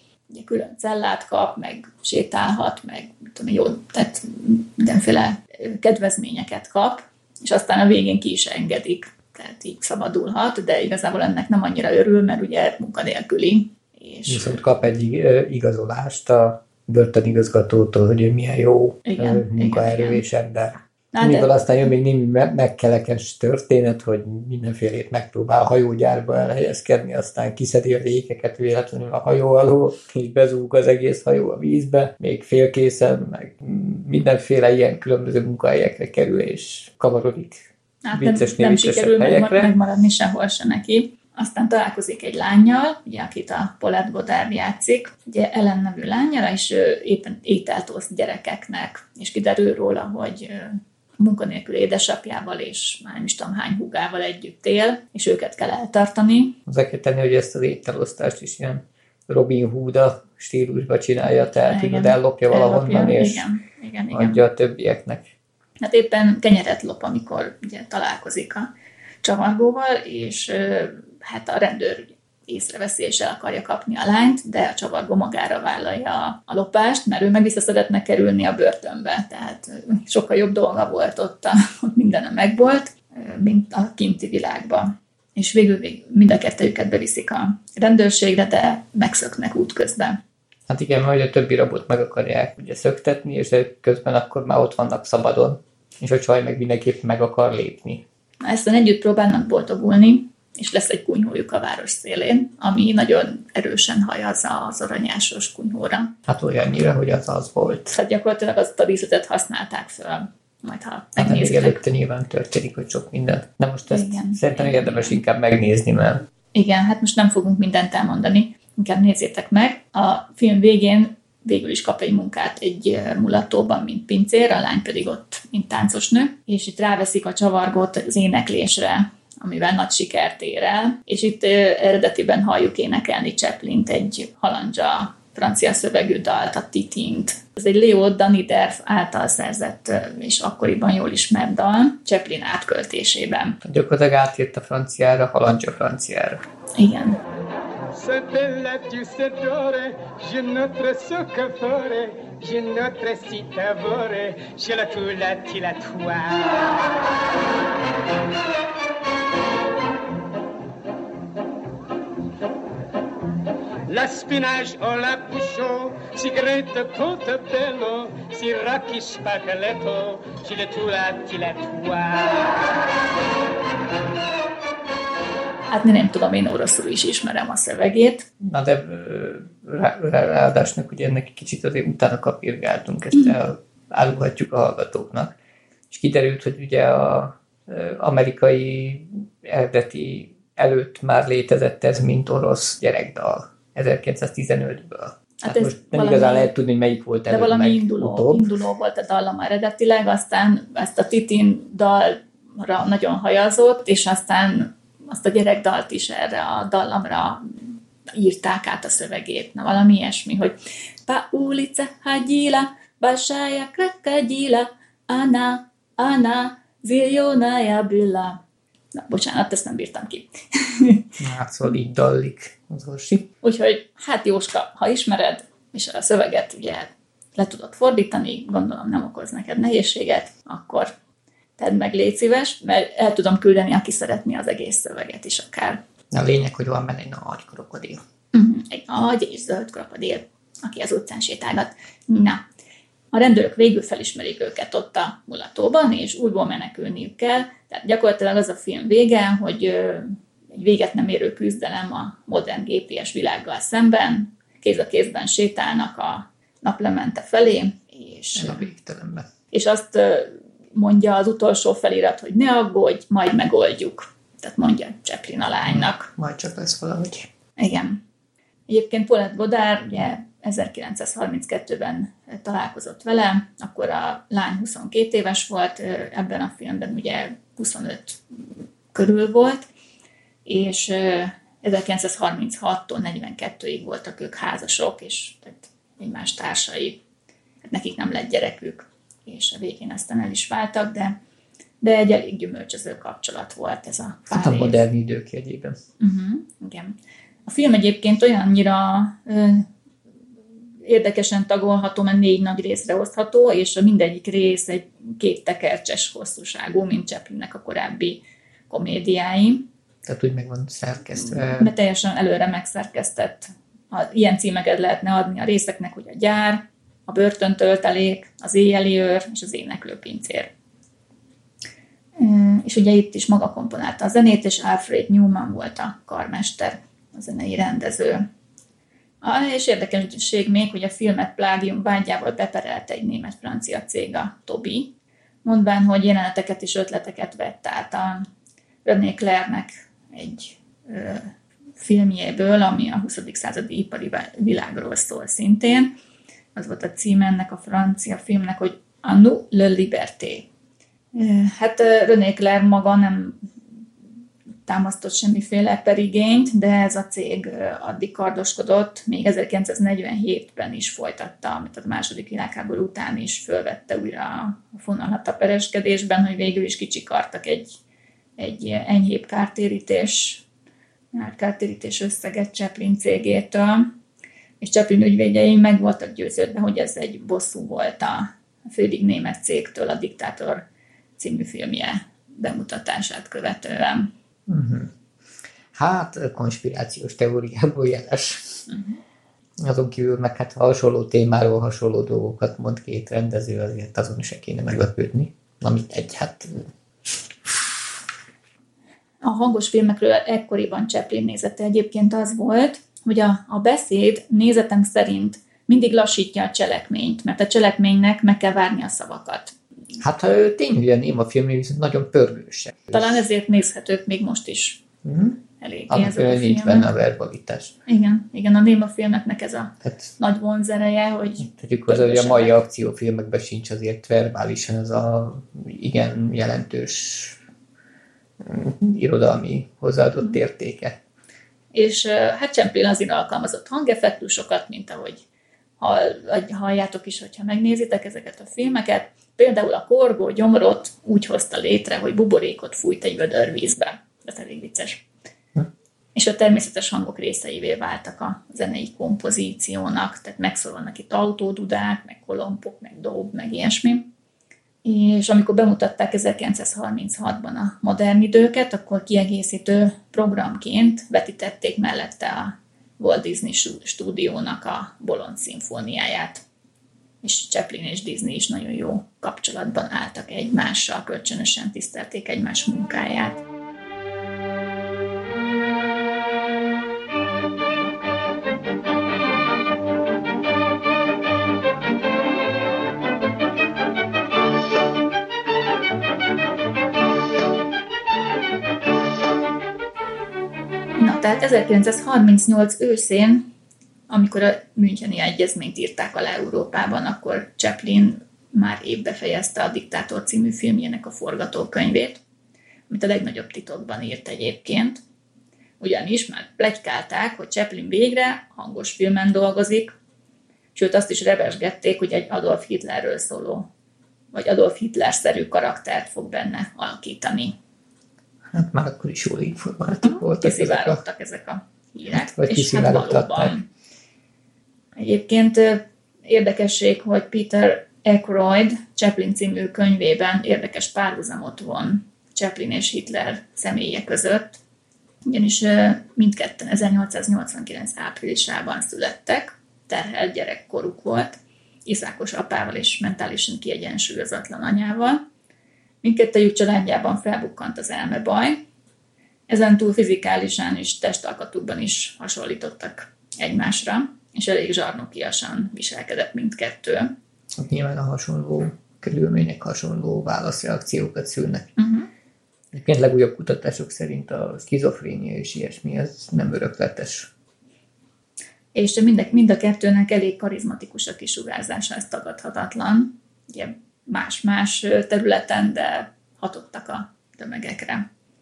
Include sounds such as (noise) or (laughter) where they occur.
ugye külön cellát kap, meg sétálhat, meg tudom, jó, tehát mindenféle kedvezményeket kap, és aztán a végén ki is engedik, tehát így szabadulhat, de igazából ennek nem annyira örül, mert ugye munkanélküli. És... Viszont kap egy igazolást a börtönigazgatótól, hogy milyen jó igen, munkaerő igen, és ember. Na, Miből de... aztán jön még némi megkelekes történet, hogy mindenfélét megpróbál hajógyárba elhelyezkedni, aztán kiszedi a lékeket véletlenül a hajó alól, és bezúg az egész hajó a vízbe, még félkészen, meg mindenféle ilyen különböző munkahelyekre kerül, és kavarodik hát vicces nem, nem sikerül helyekre. megmaradni sehol se neki. Aztán találkozik egy lányjal, ugye, akit a Paulette Godard játszik, ugye Ellen nevű lányjal, és ő éppen ételt oszt gyerekeknek, és kiderül róla, hogy munkanélkül édesapjával és már nem is tudom hány húgával együtt él, és őket kell eltartani. Hozzá kell tenni, hogy ezt az ételosztást is ilyen Robin hood stílusba csinálja, tehát igen, ellopja valahonnan, és igen, igen, igen. adja a többieknek. Hát éppen kenyeret lop, amikor ugye találkozik a csavargóval, és hát a rendőr észreveszi és el akarja kapni a lányt, de a csavargó magára vállalja a lopást, mert ő meg vissza szeretne kerülni a börtönbe, tehát sokkal jobb dolga volt ott, a, (laughs) ott minden megvolt, mint a kinti világban. És végül, végül mind a kettőjüket beviszik a rendőrségre, de megszöknek útközben. Hát igen, majd a többi rabot meg akarják ugye szöktetni, és közben akkor már ott vannak szabadon, és a csaj meg mindenképp meg akar lépni. Ezt együtt próbálnak boldogulni, és lesz egy kunyhójuk a város szélén, ami nagyon erősen hajaz az aranyásos kunyhóra. Hát olyannyira, hogy az az volt. Tehát gyakorlatilag azt a díszletet használták fel majd ha hát még előtte nyilván történik, hogy sok minden. De most ezt igen, szerintem igen, érdemes igen. inkább megnézni, mert... Igen, hát most nem fogunk mindent elmondani, inkább nézzétek meg. A film végén végül is kap egy munkát egy mulatóban, mint pincér, a lány pedig ott, mint táncosnő, és itt ráveszik a csavargót az éneklésre, amivel nagy sikert ér el, és itt eredetiben halljuk énekelni chaplin egy halandzsa francia szövegű dalt, a Titint. Ez egy Leo Danider által szerzett és akkoriban jól ismert dal, Chaplin átköltésében. Gyakorlatilag átjött a franciára, halandzsa franciára. Igen. Te la tu se dore, je notre ce que fore, je notre si t'avore, je la tu la la tua. La spinach o la bouchon, cigarette bello, si racchi spaghetto, ci le tu la tua. Hát nem tudom, én oroszul is ismerem a szövegét. Na de rá, rá, ráadásnak ugye ennek kicsit azért utána kapirgáltunk, ezt mm. elárulhatjuk a hallgatóknak. És kiderült, hogy ugye a amerikai eredeti előtt már létezett ez, mint orosz gyerekdal 1915-ből. Hát, hát most nem valami, igazán lehet tudni, hogy melyik volt előbb, De valami induló, induló volt a dallam eredetileg, aztán ezt a Titin dalra nagyon hajazott, és aztán azt a gyerekdalt is erre a dallamra írták át a szövegét. Na valami ilyesmi, hogy Pa ulice hagyila, basája krakagyila, ana, ana, ziljónája billa. Na, bocsánat, ezt nem bírtam ki. hát szóval így dallik az orsi. Úgyhogy, hát Jóska, ha ismered, és a szöveget ugye le tudod fordítani, gondolom nem okoz neked nehézséget, akkor tedd meg, légy szíves, mert el tudom küldeni, aki szeretné az egész szöveget is akár. A lényeg, hogy van benne egy nagy krokodil. Uh-huh. Egy nagy és zöld krokodil, aki az utcán sétálgat. Na, a rendőrök végül felismerik őket ott a mulatóban, és újból menekülniük kell. Tehát gyakorlatilag az a film vége, hogy egy véget nem érő küzdelem a modern GPS világgal szemben, kéz a kézben sétálnak a naplemente felé, és, a végtelenben. és azt mondja az utolsó felirat, hogy ne aggódj, majd megoldjuk. Tehát mondja Chaplin a lánynak. Majd csak lesz valahogy. Igen. Egyébként Paulette Godard ugye 1932-ben találkozott vele, akkor a lány 22 éves volt, ebben a filmben ugye 25 körül volt, és 1936-tól 42-ig voltak ők házasok, és tehát egymás társai. Hát nekik nem lett gyerekük, és a végén aztán el is váltak, de, de egy elég gyümölcsöző kapcsolat volt ez a pár Hát a modern idők jegyében. Uh-huh, igen. A film egyébként olyannyira érdekesen tagolható, mert négy nagy részre osztható, és a mindegyik rész egy két tekercses hosszúságú, mint Chaplinnek a korábbi komédiái. Tehát úgy meg van szerkesztve. De teljesen előre megszerkesztett. Ilyen címeket lehetne adni a részeknek, hogy a gyár, a börtöntöltelék, az éjjeli őr és az éneklőpincér. És ugye itt is maga komponálta a zenét, és Alfred Newman volt a karmester, a zenei rendező. És érdekesség még, hogy a filmet plágium vágyával beperelte egy német-francia cég, a Tobi, mondván, hogy jeleneteket és ötleteket vett át a René Claire-nek egy ö, filmjéből, ami a 20. századi ipari világról szól szintén. Az volt a cím ennek a francia filmnek, hogy Anu le Liberté. Hát René Claire maga nem támasztott semmiféle perigényt, de ez a cég addig kardoskodott, még 1947-ben is folytatta, amit a második világháború után is fölvette újra a fonalat a pereskedésben, hogy végül is kicsikartak egy, egy enyhébb kártérítés, kártérítés összeget Chaplin cégétől, és Chaplin ügyvédjei meg voltak győződve, hogy ez egy bosszú volt a fődig német cégtől a Diktátor című filmje bemutatását követően. Uh-huh. Hát, konspirációs teóriából jeles. Uh-huh. Azon kívül meg hát hasonló témáról hasonló dolgokat mond két rendező, azért azon se kéne meglepődni. Amit egy, hát... A hangos filmekről ekkoriban Chaplin nézete egyébként az volt, hogy a, a beszéd nézetem szerint mindig lassítja a cselekményt, mert a cselekménynek meg kell várni a szavakat. Hát tényleg olyan néma film, viszont nagyon pörgősek. Talán ezért nézhetők még most is. Uh-huh. Elég ez a nincs benne a verbalitás. Igen, igen, a néma filmeknek ez a hát, nagy vonzereje, hogy... Tegyük hozzá, hogy a mai akciófilmekben sincs azért verbálisan ez a igen jelentős irodalmi hozzáadott uh-huh. értéke. És hát Champlin azért alkalmazott hangeffektusokat, mint ahogy halljátok is, hogyha megnézitek ezeket a filmeket, Például a korgó gyomrot úgy hozta létre, hogy buborékot fújt egy vödör vízbe. Ez elég vicces. Hm. és a természetes hangok részeivé váltak a zenei kompozíciónak, tehát megszólalnak itt autódudák, meg kolompok, meg dob, meg ilyesmi. És amikor bemutatták 1936-ban a modern időket, akkor kiegészítő programként vetítették mellette a Walt Disney stúdiónak a Bolond szimfóniáját. És Chaplin és Disney is nagyon jó kapcsolatban álltak egymással, kölcsönösen tisztelték egymás munkáját. Tehát 1938 őszén, amikor a Müncheni Egyezményt írták alá Európában, akkor Chaplin már évbe fejezte a Diktátor című filmjének a forgatókönyvét, amit a legnagyobb titokban írt egyébként. Ugyanis már plegykálták, hogy Chaplin végre hangos filmen dolgozik, sőt azt is rebesgették, hogy egy Adolf Hitlerről szóló, vagy Adolf Hitler-szerű karaktert fog benne alakítani. Hát már akkor is jól informáltak uh-huh. voltak. Kiszivárogtak ezek a, ezek a hírek. Hát, vagy és hát valóban. Egyébként érdekesség, hogy Peter Aykroyd Chaplin című könyvében érdekes párhuzamot von Chaplin és Hitler személye között, ugyanis mindketten 1889 áprilisában születtek, terhelt gyerekkoruk volt, iszákos apával és mentálisan kiegyensúlyozatlan anyával, Mindkettőjük családjában felbukkant az elmebaj, ezen túl fizikálisan és testalkatukban is hasonlítottak egymásra, és elég zsarnokiasan viselkedett mindkettő. Hát nyilván a hasonló körülmények hasonló válaszreakciókat szülnek. Uh-huh. Egyébként legújabb kutatások szerint a skizofrénia és ilyesmi, ez nem örökletes. És mind, mind a kettőnek elég karizmatikus a kisugárzása, ez tagadhatatlan. Ugye más-más területen, de hatottak a tömegekre.